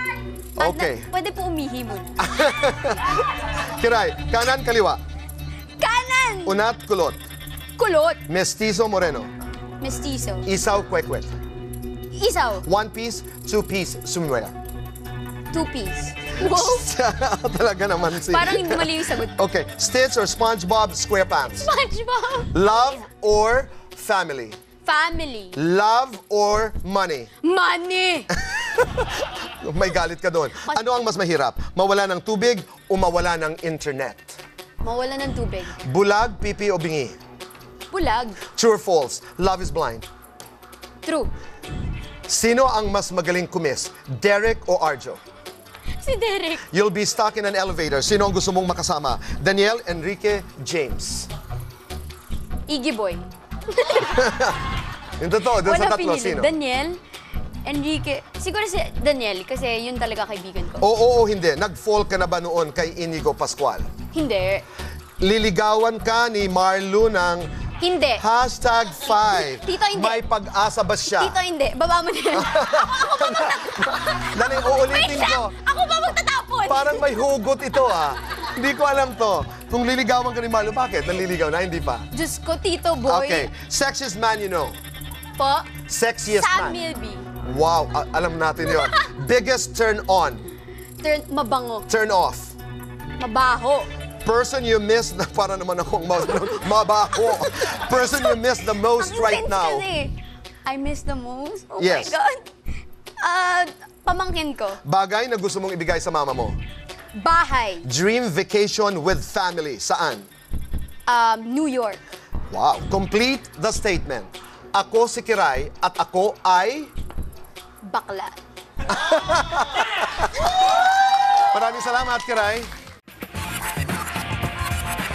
Okay. Pwede po umihi muna. Kiray, kanan, kaliwa. Kanan! Unat, kulot. Kulot. Mestizo, moreno. Mestizo. Isaw, kwek-kwek. Isaw. One piece, two piece, sumwera. Two-piece. Wow. Talaga naman si... Parang hindi mali yung sagot. Okay. Stitch or SpongeBob SquarePants? SpongeBob. Love or family? Family. Love or money? Money. May galit ka doon. Ano ang mas mahirap? Mawala ng tubig o mawala ng internet? Mawala ng tubig. Bulag, pipi o bingi? Bulag. True or false? Love is blind. True. Sino ang mas magaling kumis? Derek o Arjo? Si Derek. You'll be stuck in an elevator. Sino ang gusto mong makasama? Daniel, Enrique, James. Iggy Boy. Yung totoo, dun sa Wala tatlo, pinili. sino? Daniel. Enrique. Siguro si Daniel kasi yun talaga kaibigan ko. Oo o hindi. Nag-fall ka na ba noon kay Inigo Pascual? Hindi. Liligawan ka ni Marlo ng Hindi. hashtag 5. Tito, hindi. May pag-asa ba siya? Tito, hindi. Baba mo na yan. Dali, Wait uulitin lang! ko. Ako ba magtatapon? Parang may hugot ito ah. Hindi ko alam to. Kung liligawan ka ni Marlo, bakit? Naliligaw na, hindi pa. Diyos ko, Tito Boy. Okay. Sexiest man you know. Po. Sexiest Sam man. Milby. Wow, a- alam natin yon. Biggest turn on, Turn, mabango. turn off. Mabaho. Person you miss na para naman akong ma- mabaho. Person you miss the most Ang right intense now. Kasi. I miss the most. Oh Yes. my God. Ah, pamangkin ko. Bagay na gusto mong ibigay sa mama mo. Bahay. Dream vacation with family. Saan? Um, New York. Wow. Complete the statement. Ako si Kiray at ako ay... Bakla. Maraming salamat, Kiray.